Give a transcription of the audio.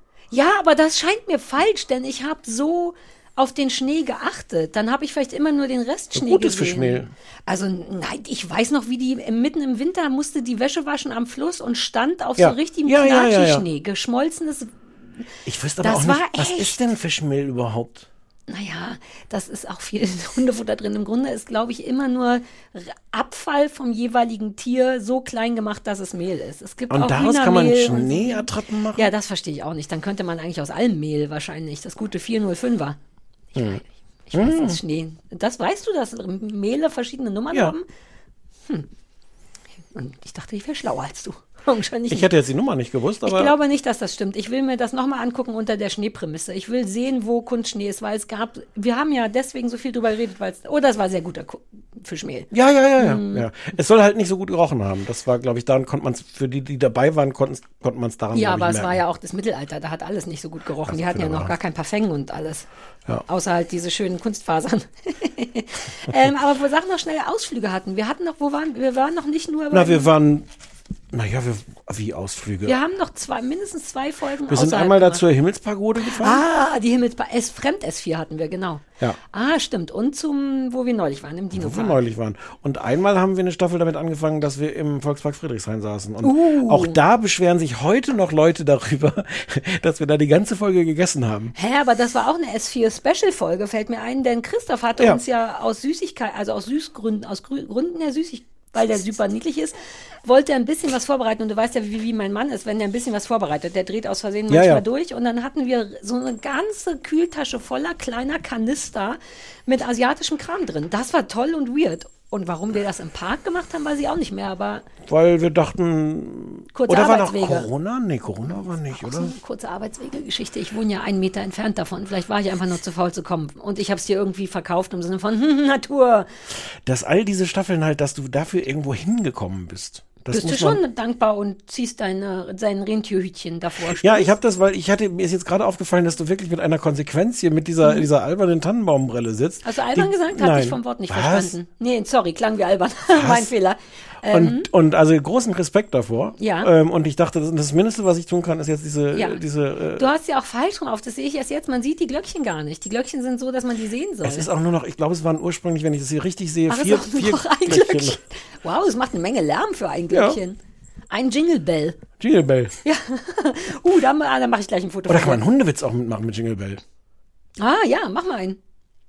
Ja, aber das scheint mir falsch, denn ich habe so auf den Schnee geachtet. Dann habe ich vielleicht immer nur den Restschnee Gutes gesehen. Fischmehl. Also nein, ich weiß noch, wie die mitten im Winter musste die Wäsche waschen am Fluss und stand auf Ja. so richtigem Ja, ja, ja, ja. Knatschschnee, geschmolzenes. Ich wüsste aber Das auch war nicht, was echt. ist denn Fischmehl überhaupt? Naja, das ist auch viel Hundefutter drin. Im Grunde ist, glaube ich, immer nur R- Abfall vom jeweiligen Tier so klein gemacht, dass es Mehl ist. Es gibt Und auch daraus kann man Hühnermehl und- Schneeattrappen machen? Ja, das verstehe ich auch nicht. Dann könnte man eigentlich aus allem Mehl wahrscheinlich das gute 405er. Hm. Ich weiß, Hm. das ist Schnee. Das weißt du, dass Mehle verschiedene Nummern Ja. haben? Hm. Und ich dachte, ich wäre schlauer als du. Wahrscheinlich Ich nicht. hätte jetzt die Nummer nicht gewusst, Ich aber glaube nicht, dass das stimmt. Ich will mir das nochmal angucken unter der Schneeprämisse. Ich will sehen, wo Kunstschnee ist, weil es gab, wir haben ja deswegen so viel drüber geredet, weil es, oh, das war sehr guter Ku- Fischmehl. ja, ja, ja, ja, Hm. ja. Es soll halt nicht so gut gerochen haben. Das war, glaube ich, daran konnte man es, für die, die dabei waren, konnten- konnte man es daran Ja, glaub ich, Also aber es merken. war ja auch das Mittelalter, da hat alles nicht so gut gerochen. Das Die hatten ja stimmt, noch ja. gar kein Parfum und alles. Ja. Außer halt diese schönen Kunstfasern. ähm, aber wir sagen noch schnell Ausflüge hatten. Wir hatten noch, wo waren wir? waren noch nicht nur. Na, bei- wir waren, naja, wir, wie Ausflüge. wir haben noch zwei, mindestens zwei Folgen wir sind außerhalb einmal da gemacht. zur Himmelspagode gefahren. Ah, die Himmel S Fremd S4 hatten wir, genau. Ja. Ah, stimmt. Und zum, wo wir neulich waren, im dino wo wir neulich waren. Und einmal haben wir eine Staffel damit angefangen, dass wir im Volkspark Friedrichshain saßen. Und Uh. auch da beschweren sich heute noch Leute darüber, dass wir da die ganze Folge gegessen haben. Hä, aber das war auch eine S4-Special-Folge, fällt mir ein, denn Christoph hatte Ja. uns ja aus Süßigkeit, also aus Süßgründen, aus Grü Gründen der Süßigkeit, weil der super niedlich ist, wollte er ein bisschen was vorbereiten. Und du weißt ja, wie, wie mein Mann ist, wenn er ein bisschen was vorbereitet. Der dreht aus Versehen Ja, manchmal ja. durch. Und dann hatten wir so eine ganze Kühltasche voller kleiner Kanister mit asiatischem Kram drin. Das war toll und weird. Und warum wir das im Park gemacht haben, weiß ich auch nicht mehr, aber Weil wir dachten, Kurze oder war noch Arbeitswege. Corona? Nee, Corona war nicht, oder? eine kurze Arbeitswegegeschichte. Ich wohne ja einen Meter entfernt davon. Vielleicht war ich einfach nur zu faul zu kommen. Und ich habe es dir irgendwie verkauft im Sinne von hm, Natur. Dass all diese Staffeln halt, dass du dafür irgendwo hingekommen bist. Das Bist du muss man- schon dankbar und ziehst deine, dein Rentierhütchen davor. Ja, ich habe das, weil ich hatte, mir ist jetzt gerade aufgefallen, dass du wirklich mit einer Konsequenz hier mit dieser, Mhm. dieser albernen Tannenbaumbrille sitzt. Hast du albern Die- gesagt? Hatte nein. ich vom Wort nicht Was? verstanden. Nee, sorry, klang wie albern. mein Fehler. Ähm. und, und also großen Respekt davor. Ja. Ähm, und ich dachte, das, das Mindeste, was ich tun kann, ist jetzt diese, Ja. diese äh, Du hast ja auch Falten auf, das sehe ich erst jetzt. Man sieht die Glöckchen gar nicht. Die Glöckchen sind so, dass man die sehen soll. Es ist auch nur noch, ich glaube, es waren ursprünglich, wenn ich das hier richtig sehe, Ach, es vier, ist auch nur vier noch ein Glöckchen. Glöckchen. Wow, es macht eine Menge Lärm für ein Ja. Glöckchen. Ein Jingle Bell. Jingle Bell. Uh, da, ma- da mache ich gleich ein Foto Oder Oh, kann von. man einen Hundewitz auch mitmachen mit Jingle Bell? Ah ja, mach mal einen.